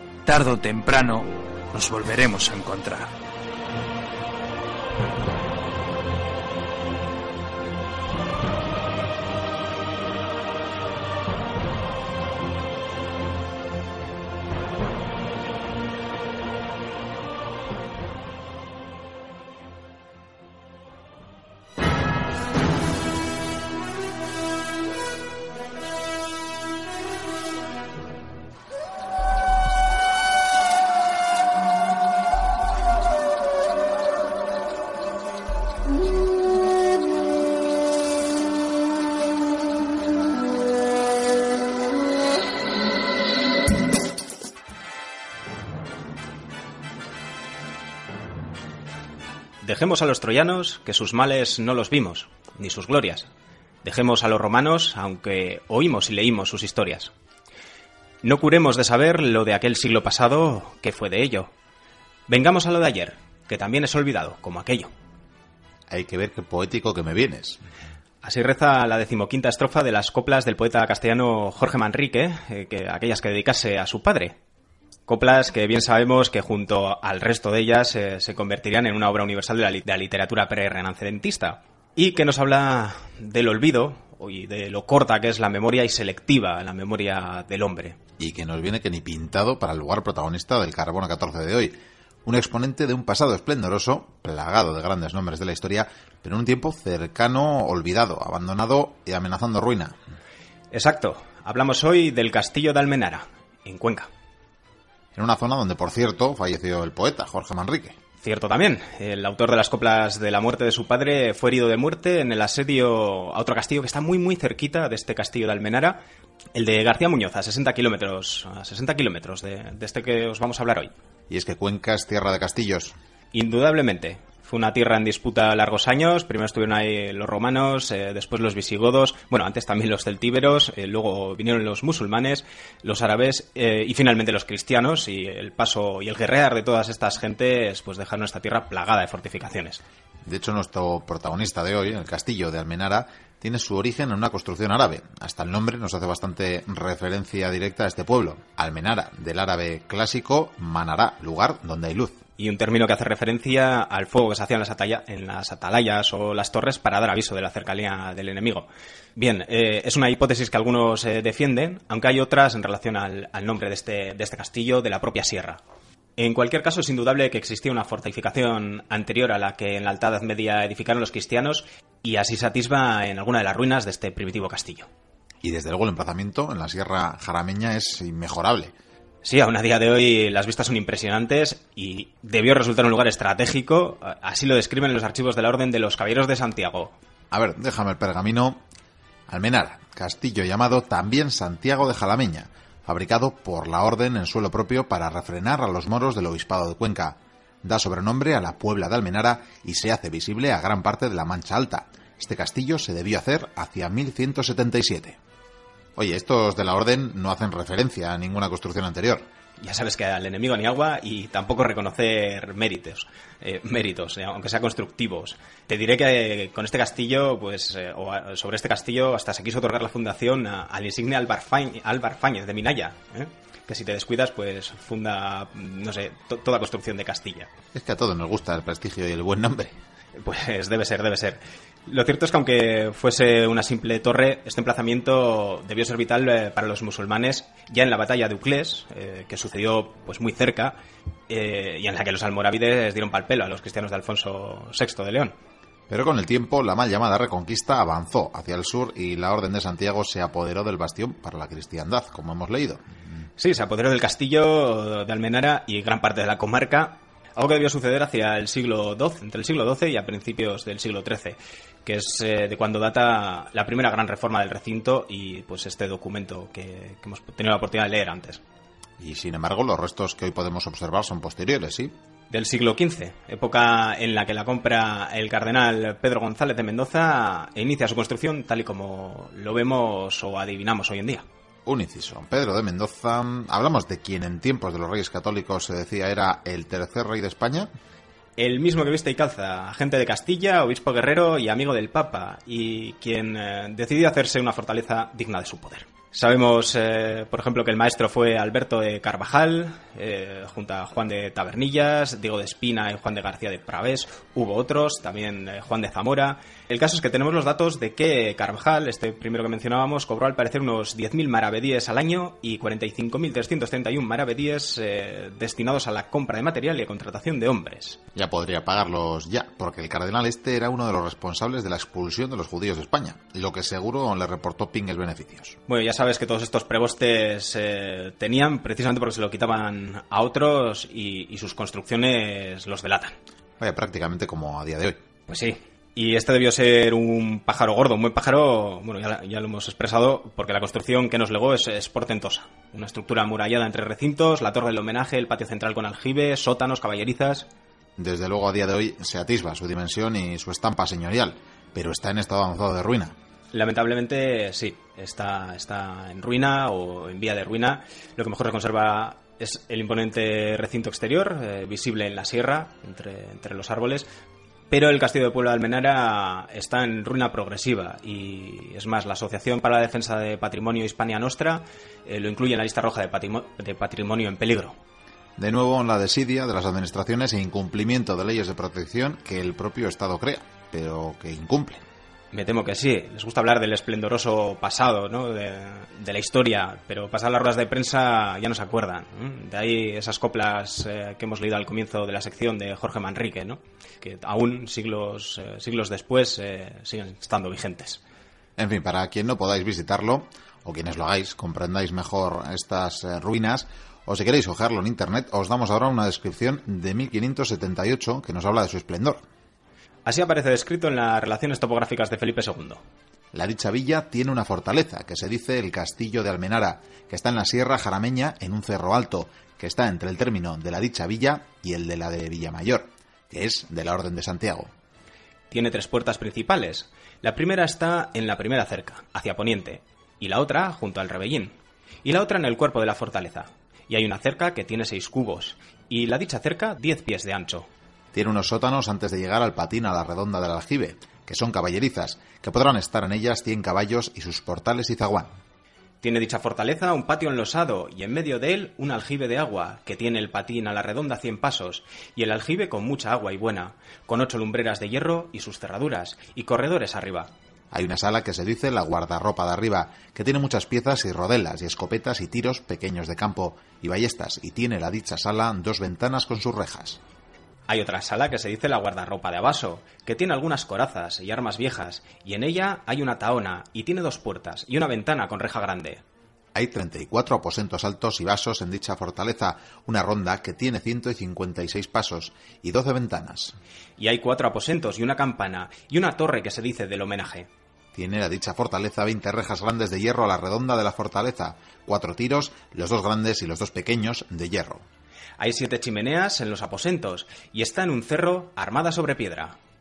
Tardo o temprano nos volveremos a encontrar. Dejemos a los troyanos, que sus males no los vimos, ni sus glorias. Dejemos a los romanos, aunque oímos y leímos sus historias. No curemos de saber lo de aquel siglo pasado, que fue de ello. Vengamos a lo de ayer, que también es olvidado, como aquello. Hay que ver qué poético que me vienes. Así reza la decimoquinta estrofa de las coplas del poeta castellano Jorge Manrique, eh, que, aquellas que dedicase a su padre, Coplas que bien sabemos que junto al resto de ellas eh, se convertirían en una obra universal de la, de la literatura pre-renacentista y que nos habla del olvido y de lo corta que es la memoria y selectiva la memoria del hombre. Y que nos viene que ni pintado para el lugar protagonista del Carbono 14 de hoy. Un exponente de un pasado esplendoroso, plagado de grandes nombres de la historia, pero en un tiempo cercano, olvidado, abandonado y amenazando ruina. Exacto. Hablamos hoy del castillo de Almenara, en Cuenca en una zona donde, por cierto, falleció el poeta Jorge Manrique. Cierto también. El autor de las coplas de la muerte de su padre fue herido de muerte en el asedio a otro castillo que está muy muy cerquita de este castillo de Almenara, el de García Muñoz, a 60 kilómetros, a 60 kilómetros de, de este que os vamos a hablar hoy. Y es que Cuenca es tierra de castillos. Indudablemente. Fue una tierra en disputa largos años. Primero estuvieron ahí los romanos, eh, después los visigodos, bueno, antes también los celtíberos, eh, luego vinieron los musulmanes, los árabes eh, y finalmente los cristianos. Y el paso y el guerrear de todas estas gentes pues dejaron esta tierra plagada de fortificaciones. De hecho, nuestro protagonista de hoy, el castillo de Almenara, tiene su origen en una construcción árabe. Hasta el nombre nos hace bastante referencia directa a este pueblo. Almenara, del árabe clásico Manará, lugar donde hay luz y un término que hace referencia al fuego que se hacía en las, atalayas o las torres para dar aviso de la cercanía del enemigo. Bien, eh, es una hipótesis que algunos eh, defienden, aunque hay otras en relación al, nombre de este, de este castillo, de la propia sierra. En cualquier caso, es indudable que existía una fortificación anterior a la que en la Alta Edad Media edificaron los cristianos y así se atisba en alguna de las ruinas de este primitivo castillo. Y desde luego el emplazamiento en la Sierra Jarameña es inmejorable. Sí, aún a día de hoy las vistas son impresionantes y debió resultar un lugar estratégico, así lo describen los archivos de la Orden de los Caballeros de Santiago. A ver, déjame el pergamino. Almenara, castillo llamado también Santiago de Jalameña, fabricado por la Orden en suelo propio para refrenar a los moros del Obispado de Cuenca. Da sobrenombre a la Puebla de Almenara y se hace visible a gran parte de la Mancha Alta. Este castillo se debió hacer hacia 1177. Oye, estos de la Orden no hacen referencia a ninguna construcción anterior. Ya sabes que al enemigo ni agua y tampoco reconocer méritos, eh, méritos, eh, aunque sean constructivos. Te diré que eh, con este castillo, pues, o sobre este castillo, hasta se quiso otorgar la fundación al insigne Álvar, Fáñez de Minaya, que si te descuidas, pues funda, no sé, toda construcción de Castilla. Es que a todos nos gusta el prestigio y el buen nombre. Pues debe ser, debe ser. Lo cierto es que aunque fuese una simple torre, este emplazamiento debió ser vital eh, para los musulmanes ya en la batalla de Uclés, eh, que sucedió pues muy cerca eh, y en la que los almorávides dieron pal pelo a los cristianos de Alfonso VI de León. Pero con el tiempo la mal llamada Reconquista avanzó hacia el sur y la Orden de Santiago se apoderó del bastión para la cristiandad, como hemos leído. Sí, se apoderó del castillo de Almenara y gran parte de la comarca algo que debió suceder hacia el siglo XII, entre el siglo XII y a principios del siglo XIII, que es eh, de cuando data la primera gran reforma del recinto y pues este documento que, hemos tenido la oportunidad de leer antes. Y sin embargo, los restos que hoy podemos observar son posteriores, ¿sí? Del siglo XV, época en la que la compra el cardenal Pedro González de Mendoza e inicia su construcción tal y como lo vemos o adivinamos hoy en día. Un. Pedro de Mendoza, hablamos de quien en tiempos de los reyes católicos se decía era el tercer rey de España. El mismo que viste y calza, agente de Castilla, obispo guerrero y amigo del Papa, y quien eh, decidió hacerse una fortaleza digna de su poder. Sabemos, eh, por ejemplo, que el maestro fue Alberto de Carvajal, eh, junto a Juan de Tabernillas, Diego de Espina y Juan de García de Pravés. Hubo otros, también Juan de Zamora. El caso es que tenemos los datos de que Carvajal, este primero que mencionábamos, cobró al parecer unos 10.000 maravedíes al año y 45.331 maravedíes destinados a la compra de material y a contratación de hombres. Ya podría pagarlos ya, porque el cardenal este era uno de los responsables de la expulsión de los judíos de España, lo que seguro le reportó Pingues beneficios. Bueno, ya sabes que todos estos prebostes eh, tenían precisamente porque se lo quitaban a otros y, sus construcciones los delatan. Vaya, prácticamente como a día de hoy. Pues sí. Y este debió ser un pájaro gordo, un buen pájaro, bueno, ya, lo hemos expresado, porque la construcción que nos legó es, portentosa. Una estructura amurallada entre recintos, la torre del homenaje, el patio central con aljibe, sótanos, caballerizas. Desde luego a día de hoy se atisba su dimensión y su estampa señorial, pero está en estado avanzado de ruina. Lamentablemente sí, está, está en ruina o en vía de ruina. Lo que mejor se conserva es el imponente recinto exterior, eh, visible en la sierra, entre, entre los árboles, pero el castillo de Puebla de Almenara está en ruina progresiva y es más, la Asociación para la Defensa de Patrimonio Hispania Nostra eh, lo incluye en la lista roja de, de patrimonio en peligro. De nuevo, la desidia de las administraciones e incumplimiento de leyes de protección que el propio Estado crea, pero que incumple. Me temo que sí. Les gusta hablar del esplendoroso pasado, ¿no? De, la historia, pero pasar las ruedas de prensa ya no se acuerdan. De ahí esas coplas eh, que hemos leído al comienzo de la sección de Jorge Manrique, ¿no? Que aún siglos, eh, siglos después eh, siguen estando vigentes. En fin, para quien no podáis visitarlo, o quienes lo hagáis, comprendáis mejor estas ruinas, o si queréis ojearlo en internet, os damos ahora una descripción de 1578 que nos habla de su esplendor. Así aparece descrito en las relaciones topográficas de Felipe II. La dicha villa tiene una fortaleza, que se dice el Castillo de Almenara, que está en la Sierra Jarameña, en un cerro alto, que está entre el término de la dicha villa y el de la de Villamayor, que es de la Orden de Santiago. Tiene tres puertas principales. La primera está en la primera cerca, hacia poniente, y la otra junto al rebellín, y la otra en el cuerpo de la fortaleza. Y hay una cerca que tiene seis cubos, y la dicha cerca diez pies de ancho. Tiene unos sótanos antes de llegar al patín a la redonda del aljibe, que son caballerizas, que podrán estar en ellas 100 caballos y sus portales y zaguán. Tiene dicha fortaleza un patio enlosado y en medio de él un aljibe de agua, que tiene el patín a la redonda 100 pasos, y el aljibe con mucha agua y buena, con ocho lumbreras de hierro y sus cerraduras, y corredores arriba. Hay una sala que se dice la guardarropa de arriba, que tiene muchas piezas y rodelas y escopetas y tiros pequeños de campo y ballestas, y tiene la dicha sala dos ventanas con sus rejas. Hay otra sala que se dice la guardarropa de Abaso, que tiene algunas corazas y armas viejas, y en ella hay una taona, y tiene dos puertas, y una ventana con reja grande. Hay 34 aposentos altos y vasos en dicha fortaleza, una ronda que tiene 156 pasos y 12 ventanas. Y hay cuatro aposentos y una campana, y una torre que se dice del homenaje. Tiene la dicha fortaleza 20 rejas grandes de hierro a la redonda de la fortaleza, cuatro tiros, los dos grandes y los dos pequeños de hierro. Hay siete chimeneas en los aposentos y está en un cerro armada sobre piedra.